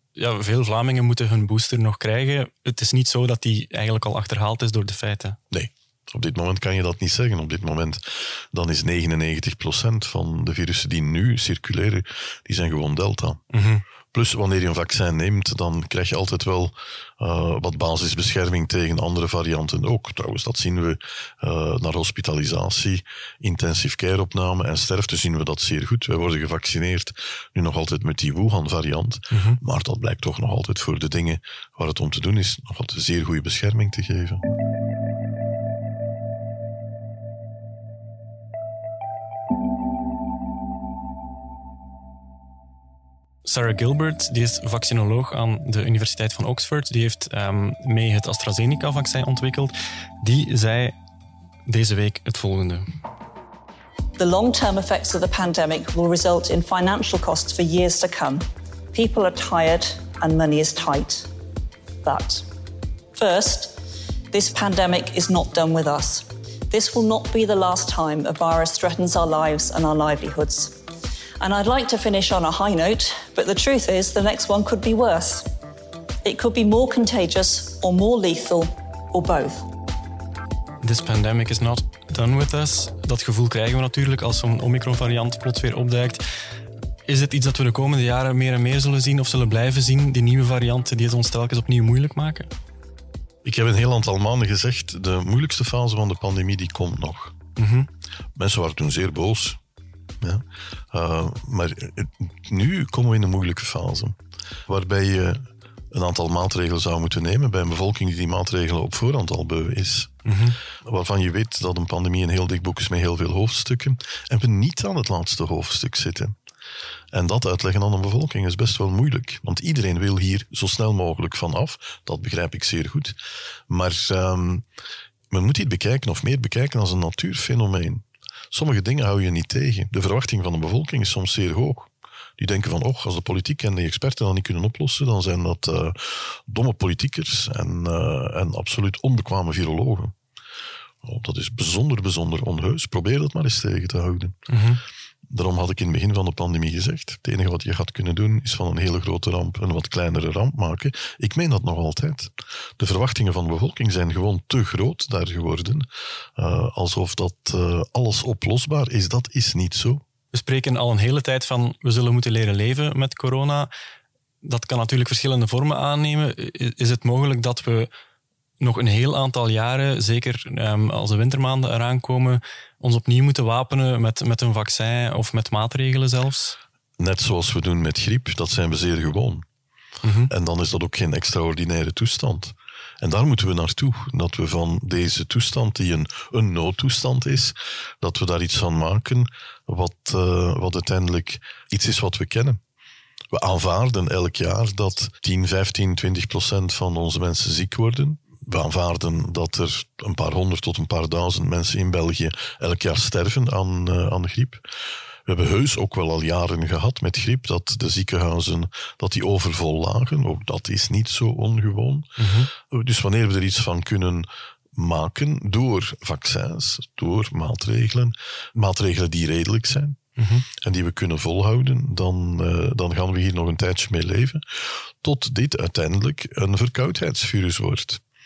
Ja, veel Vlamingen moeten hun booster nog krijgen. Het is niet zo dat die eigenlijk al achterhaald is door de feiten. Nee, op dit moment kan je dat niet zeggen. Op dit moment dan is 99% van de virussen die nu circuleren, die zijn gewoon delta. Mm Plus, wanneer je een vaccin neemt, dan krijg je altijd wel uh, wat basisbescherming tegen andere varianten ook. Trouwens, dat zien we uh, naar hospitalisatie, intensive care opname en sterfte zien we dat zeer goed. Wij worden gevaccineerd nu nog altijd met die Wuhan-variant, mm maar dat blijkt toch nog altijd voor de dingen waar het om te doen is, nog altijd zeer goede bescherming te geven. Sarah Gilbert, die is vaccinoloog aan de Universiteit van Oxford. Die heeft um, mee het AstraZeneca-vaccin ontwikkeld. Die zei deze week het volgende. The long-term effects of the pandemic will result in financial costs for years to come. People are tired and money is tight. But first, this pandemic is not done with us. This will not be the last time a virus threatens our lives and our livelihoods. And I'd like to finish on a high note, but the truth is the next one could be worse. It could be more contagious or more lethal or both. This pandemic is not done with us. Dat gevoel krijgen we natuurlijk als zo'n Omicron-variant plots weer opduikt. Is het iets dat we de komende jaren meer en meer zullen zien of zullen blijven zien? Die nieuwe varianten die het ons telkens opnieuw moeilijk maken? Ik heb een heel aantal maanden gezegd, de moeilijkste fase van de pandemie die komt nog. Mm Mensen waren toen zeer boos. Ja. Uh, maar nu komen we in een moeilijke fase. Waarbij je een aantal maatregelen zou moeten nemen bij een bevolking die die maatregelen op voorhand al beu is. Mm Waarvan je weet dat een pandemie een heel dik boek is met heel veel hoofdstukken. En we niet aan het laatste hoofdstuk zitten. En dat uitleggen aan een bevolking is best wel moeilijk. Want iedereen wil hier zo snel mogelijk van af. Dat begrijp ik zeer goed. Maar um, men moet dit bekijken, of meer bekijken, als een natuurfenomeen. Sommige dingen hou je niet tegen. De verwachting van de bevolking is soms zeer hoog. Die denken van, oh, als de politiek en de experten dat niet kunnen oplossen, dan zijn dat uh, domme politiekers en, uh, en absoluut onbekwame virologen. Oh, dat is bijzonder, bijzonder onheus. Probeer dat maar eens tegen te houden. Mm. Daarom had ik in het begin van de pandemie gezegd: het enige wat je gaat kunnen doen is van een hele grote ramp een wat kleinere ramp maken. Ik meen dat nog altijd. De verwachtingen van de bevolking zijn gewoon te groot daar geworden. Uh, alsof dat uh, alles oplosbaar is. Dat is niet zo. We spreken al een hele tijd van we zullen moeten leren leven met corona. Dat kan natuurlijk verschillende vormen aannemen. Is het mogelijk dat we nog een heel aantal jaren, zeker um, als de wintermaanden eraan komen, ons opnieuw moeten wapenen met, met een vaccin of met maatregelen zelfs? Net zoals we doen met griep, dat zijn we zeer gewoon. Mm En dan is dat ook geen extraordinaire toestand. En daar moeten we naartoe. Dat we van deze toestand, die een, een noodtoestand is, dat we daar iets van maken wat, uh, wat uiteindelijk iets is wat we kennen. We aanvaarden elk jaar dat 10, 15, 20 procent van onze mensen ziek worden we aanvaarden dat er een paar honderd tot een paar duizend mensen in België elk jaar sterven aan, uh, aan griep. We hebben heus ook wel al jaren gehad met griep dat de ziekenhuizen dat die overvol lagen. Ook dat is niet zo ongewoon. Mhm. Dus wanneer we er iets van kunnen maken door vaccins, door maatregelen, maatregelen die redelijk zijn, Mhm. en die we kunnen volhouden, dan, uh, dan gaan we hier nog een tijdje mee leven. Tot dit uiteindelijk een verkoudheidsvirus wordt.